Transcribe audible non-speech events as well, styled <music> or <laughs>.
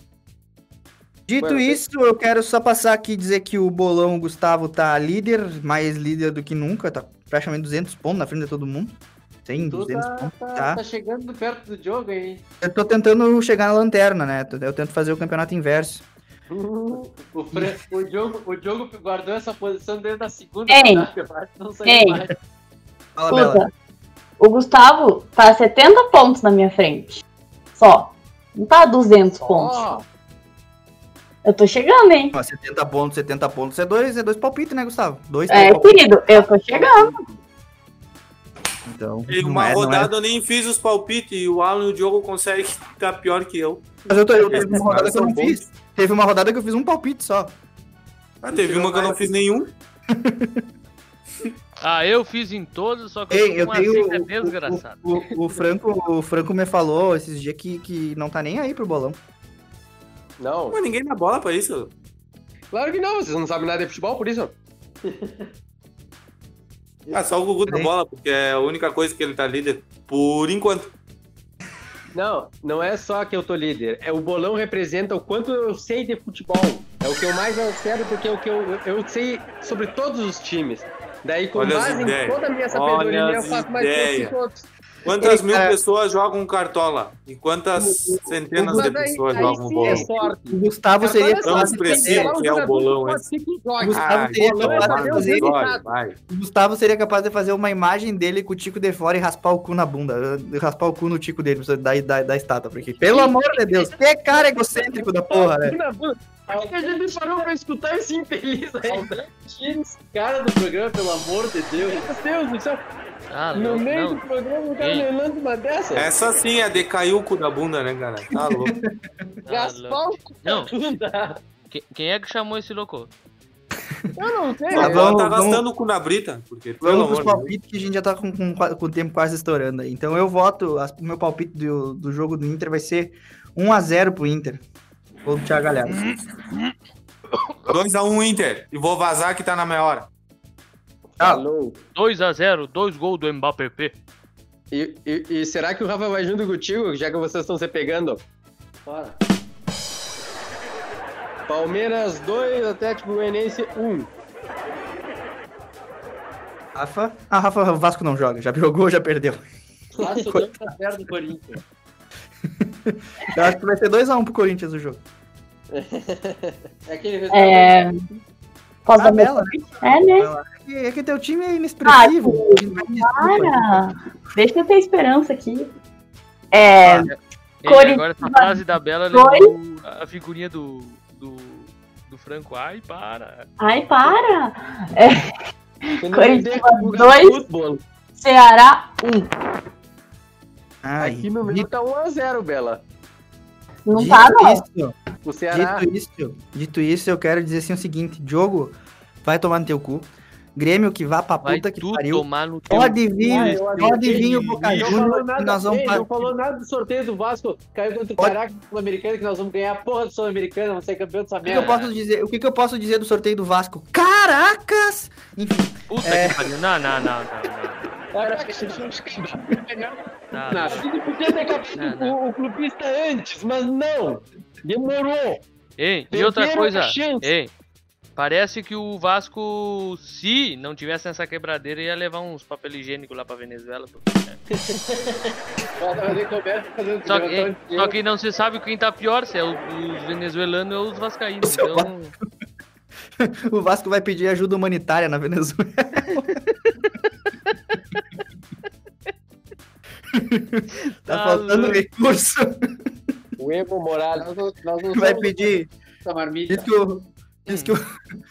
dito isso, eu quero só passar aqui e dizer que o bolão Gustavo tá líder, mais líder do que nunca, tá praticamente 200 pontos na frente de todo mundo. 100, Tu 200 tá, pontos, tá, tá? tá chegando perto do jogo, hein? Eu tô tentando chegar na lanterna, né? Eu tento fazer o campeonato inverso. <laughs> O, Fran- o, Diogo, o Diogo guardou essa posição desde a segunda Ei. rodada, não saiu Ei. mais. Fala, Bela. Escuta, o Gustavo tá a 70 pontos na minha frente. Só. Não tá a 200 pontos. Ó, Eu tô chegando, hein? Ó, 70 pontos, 70 pontos. É dois, é dois palpites, né, Gustavo? Dois É, palpites. querido, eu tô chegando. Então, não uma é- não é- rodada eu nem fiz os palpites e o Alan e o Diogo conseguem <laughs> ficar pior que eu. Mas eu, tô, eu teve uma rodada que eu não bons. fiz. Teve uma rodada que eu fiz um palpite só. Ah, teve uma que eu não fiz nenhum. <laughs> Ah, eu fiz em todos, só que Ei, eu tenho. uma zica O, desgraçada. o, o, o Franco, o Franco me falou esses dias que, que não tá nem aí pro bolão. Não, Mas ninguém dá bola pra isso. claro que não. Vocês não sabem nada de futebol, por isso. <laughs> Ah, só o Gugu da bola, porque é a única coisa que ele tá líder. Por enquanto. Não, não é só que eu tô líder. É o bolão representa o quanto eu sei de futebol. É o que eu mais quero, porque é o que eu, eu sei sobre todos os times. Daí, com Olha as base em toda a minha sabedoria, eu faço mais pontos que todos. Quantas mil cara, pessoas jogam cartola? E quantas centenas de aí- pessoas aí jogam sim bolão? é sorte. O Gustavo seria é Tão que expressivo um que é o bolão. O Gustavo Ah, teria bolão é capaz de saber o fazer. resultado. vai. O Gustavo seria capaz de fazer uma imagem dele com o tico de fora e raspar o cu na bunda. Raspar o cu no tico dele, da, da, da estátua. Porque, pelo amor de Deus, que cara egocêntrico da porra, né? Acho que a gente parou pra escutar esse infeliz aí. Tira esse cara do programa, pelo amor de Deus. Meu Deus do céu. Ah, No não, meio não. do programa, o cara Ei. me lança uma dessa. Essa sim é decaiu o cu da bunda, né, galera? Tá <laughs> louco. Gaspar o cu da bunda. Que- Quem é que chamou esse louco? Eu não sei. Tá tá, bom, tá vamos- gastando o cu na brita. Porque, Vamos pros palpites que a gente já tá com, com, com o tempo quase estourando aí. Então eu voto, o meu palpite do, do jogo do Inter vai ser 1x0 pro Inter. Vou do Thiago Galhardo. 2x1 Inter. E vou vazar que tá na meia hora. Falou. 2x0, dois gols do Mbappé. E, e, e será que o Rafa vai junto contigo, já que vocês estão se pegando? Bora. Palmeiras 2, Atlético Goianiense 1. Rafa? Ah, Rafa, o Vasco não joga. Já <laughs> jogou, já perdeu. Faço 2x0 do Corinthians. <laughs> Eu acho que vai ser 2x1 pro Corinthians o jogo. É aquele É. Posso dar meu Tabela, palpite? É, né? É que, é que teu time é inexpressivo. Para! Deixa eu ter esperança aqui. É. Ei, Corinthians agora essa frase da Bela lembrou a figurinha do, do, do Franco. Ai, para. Ai, para! É, dois. futebol. Ceará 1. Ai, Aqui no meu tá 1x0, Bela. Não dito tá, não. Isso, O Ceará. dito isso, dito isso, eu quero dizer assim o seguinte: Diogo, vai tomar no teu cu. Grêmio que vá pra Vai puta que tu pariu. tomar no Pode vir, pode vir o Boca Não Juniors falou que nada, nós vamos não falou nada do sorteio do Vasco. Caiu contra o Pode- Caraca Sul-Americano, que nós vamos ganhar a porra do Sul-Americano, vamos ser campeão dessa O que, que eu merda. posso dizer? O que, que eu posso dizer do sorteio do Vasco? Caracas! Enfim, Puta É. que pariu. Não, não, não, não, que podia ter acabado o, o clubista antes, mas não. Demorou. Ei, e outra coisa, ei, parece que o Vasco, se não tivesse essa quebradeira, ia levar uns papel higiênico lá pra Venezuela. pô. <laughs> Só que, só que não se sabe quem tá pior, se é o- os venezuelanos ou os vascaínos. Então, <laughs> O Vasco vai pedir ajuda humanitária na Venezuela. <laughs> tá Tá faltando louco. recurso. O Evo Morales. Nós nós Vai pedir. Diz que, o, diz, que o,